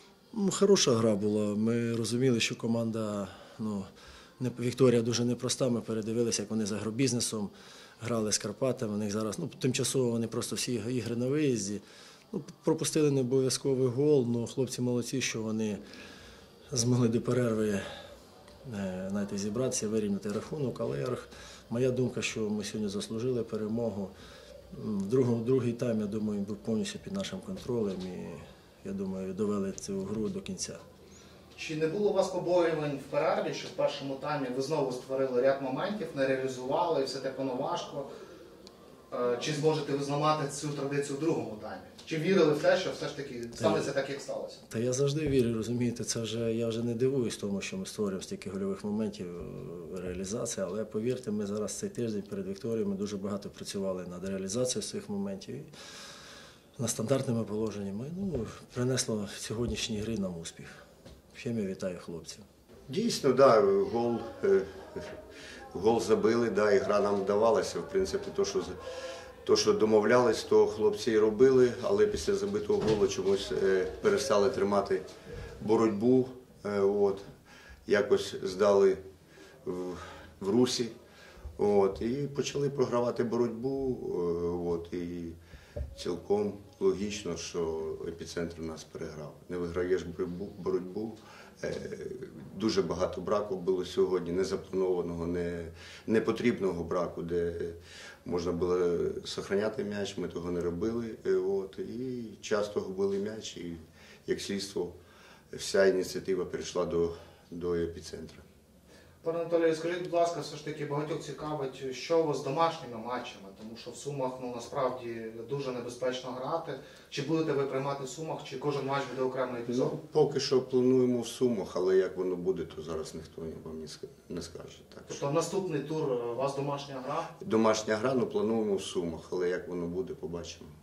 Хороша гра була. Ми розуміли, що команда, ну, Вікторія дуже непроста. Ми передивилися, як вони за агробізнесом грали з Карпатами. У них зараз ну, тимчасово вони просто всі ігри на виїзді. Ну, пропустили не обов'язковий гол, але хлопці молодці, що вони змогли до перерви е, знаєте, зібратися, вирівняти рахунок. Але моя думка, що ми сьогодні заслужили перемогу. В другому, другий тайм, я думаю, був повністю під нашим контролем і я думаю, довели цю гру до кінця. Чи не було у вас побоювань в перерві, що в першому таймі ви знову створили ряд моментів, не реалізували, і все так воно важко? Е, Чи зможете ви зламати цю традицію в другому таймі? Чи вірили в те, що все ж таки станеться так, як сталося? Та я завжди вірю, розумієте, це вже я вже не дивуюсь тому, що ми створюємо стільки гольових моментів е, реалізації, але повірте, ми зараз цей тиждень перед Вікторією ми дуже багато працювали над реалізацією своїх моментів. І над стандартними положеннями. Ну, принесло сьогоднішній грі нам успіх. Чим я вітаю хлопців. Дійсно, да, гол, е, гол забили, да, і гра нам вдавалася. В принципі, то, що, то, що домовлялись, то хлопці і робили, але після забитого голу чомусь е, перестали тримати боротьбу. е, От, якось здали в, в русі. От, і почали програвати боротьбу. От, і цілком логічно, що епіцентр нас переграв. Не виграєш боротьбу. Е, Дуже багато браку було сьогодні, незапланованого, не, непотрібного браку, де можна було зберігати м'яч, ми того не робили. Е, От, і часто губили м'яч, і як слідство вся ініціатива перейшла до, до епіцентра. Пане Анатолію, скажіть, будь ласка, все ж таки багатьох цікавить, що у вас з домашніми матчами, тому що в Сумах ну, насправді дуже небезпечно грати. Чи будете ви приймати в Сумах, чи кожен матч буде окремий епізод? Ну, поки що плануємо в Сумах, але як воно буде, то зараз ніхто вам не скаже. Так що Тобто наступний тур е, у вас домашня гра. домашня гра, ну плануємо в Сумах, але як воно буде, побачимо.